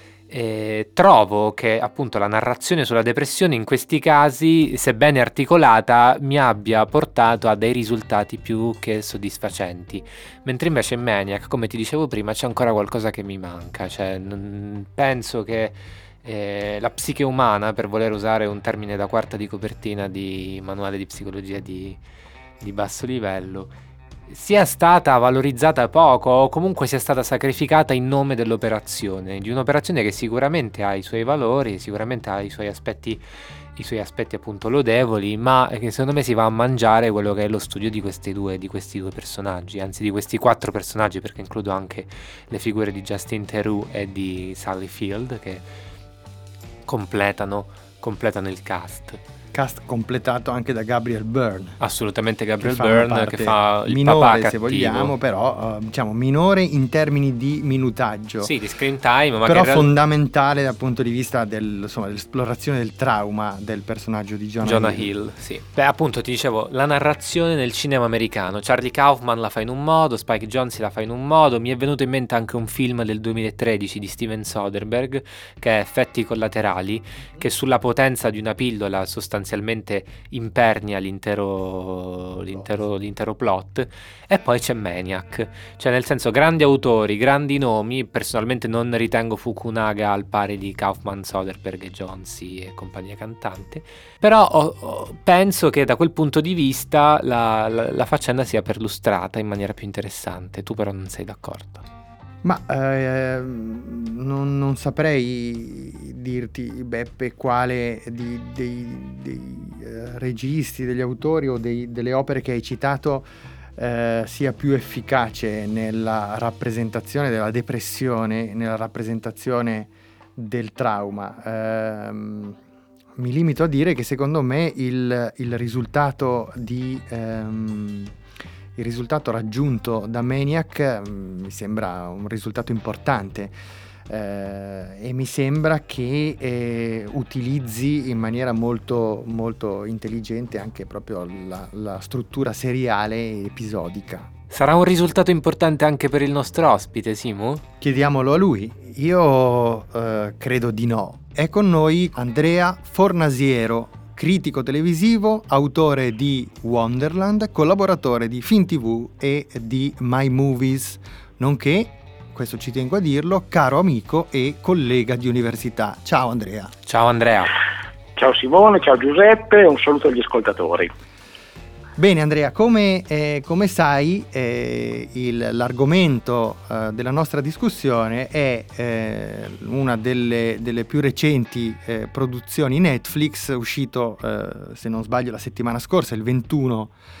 E trovo che appunto la narrazione sulla depressione in questi casi, sebbene articolata, mi abbia portato a dei risultati più che soddisfacenti. Mentre invece in Maniac, come ti dicevo prima, c'è ancora qualcosa che mi manca. Cioè, non, penso che eh, la psiche umana, per voler usare un termine da quarta di copertina di manuale di psicologia di, di basso livello, sia stata valorizzata poco o comunque sia stata sacrificata in nome dell'operazione, di un'operazione che sicuramente ha i suoi valori, sicuramente ha i suoi aspetti, i suoi aspetti appunto lodevoli, ma che secondo me si va a mangiare quello che è lo studio di questi due, di questi due personaggi, anzi di questi quattro personaggi, perché includo anche le figure di Justin Theroux e di Sally Field che completano, completano il cast cast completato anche da Gabriel Byrne. Assolutamente Gabriel che Byrne che fa il minore, papà se cattivo. vogliamo, però uh, diciamo minore in termini di minutaggio. Sì, di screen time, ma però che fondamentale dal punto di vista del, insomma, dell'esplorazione del trauma del personaggio di Jonah, Jonah Hill. Hill. Sì. Beh, appunto ti dicevo, la narrazione nel cinema americano. Charlie Kaufman la fa in un modo, Spike Jonze la fa in un modo. Mi è venuto in mente anche un film del 2013 di Steven Soderbergh che è Effetti collaterali, che sulla potenza di una pillola sostanzialmente impernia l'intero, l'intero, l'intero plot. E poi c'è Maniac, cioè nel senso grandi autori, grandi nomi. Personalmente non ritengo Fukunaga al pari di Kaufman, Soderbergh e Jonsi e compagnia cantante. Però ho, ho, penso che da quel punto di vista la, la, la faccenda sia perlustrata in maniera più interessante. Tu però non sei d'accordo. Ma eh, non, non, saprei dirti, Beppe, quale di, dei, dei eh, registi, degli autori o dei, delle opere che hai citato eh, sia più efficace nella rappresentazione della depressione, nella rappresentazione del trauma. Ehm, mi limito a dire che secondo me il, il risultato di... Ehm, il risultato raggiunto da Maniac mm, mi sembra un risultato importante eh, e mi sembra che eh, utilizzi in maniera molto, molto intelligente anche proprio la, la struttura seriale episodica. Sarà un risultato importante anche per il nostro ospite, Simo? Chiediamolo a lui. Io eh, credo di no. È con noi Andrea Fornasiero, critico televisivo, autore di Wonderland, collaboratore di FinTV e di My Movies, nonché, questo ci tengo a dirlo, caro amico e collega di università. Ciao Andrea. Ciao Andrea. Ciao Simone, ciao Giuseppe e un saluto agli ascoltatori. Bene Andrea, come, eh, come sai eh, il, l'argomento eh, della nostra discussione è eh, una delle, delle, più recenti eh, produzioni Netflix, uscito eh, se non sbaglio la settimana scorsa, il 21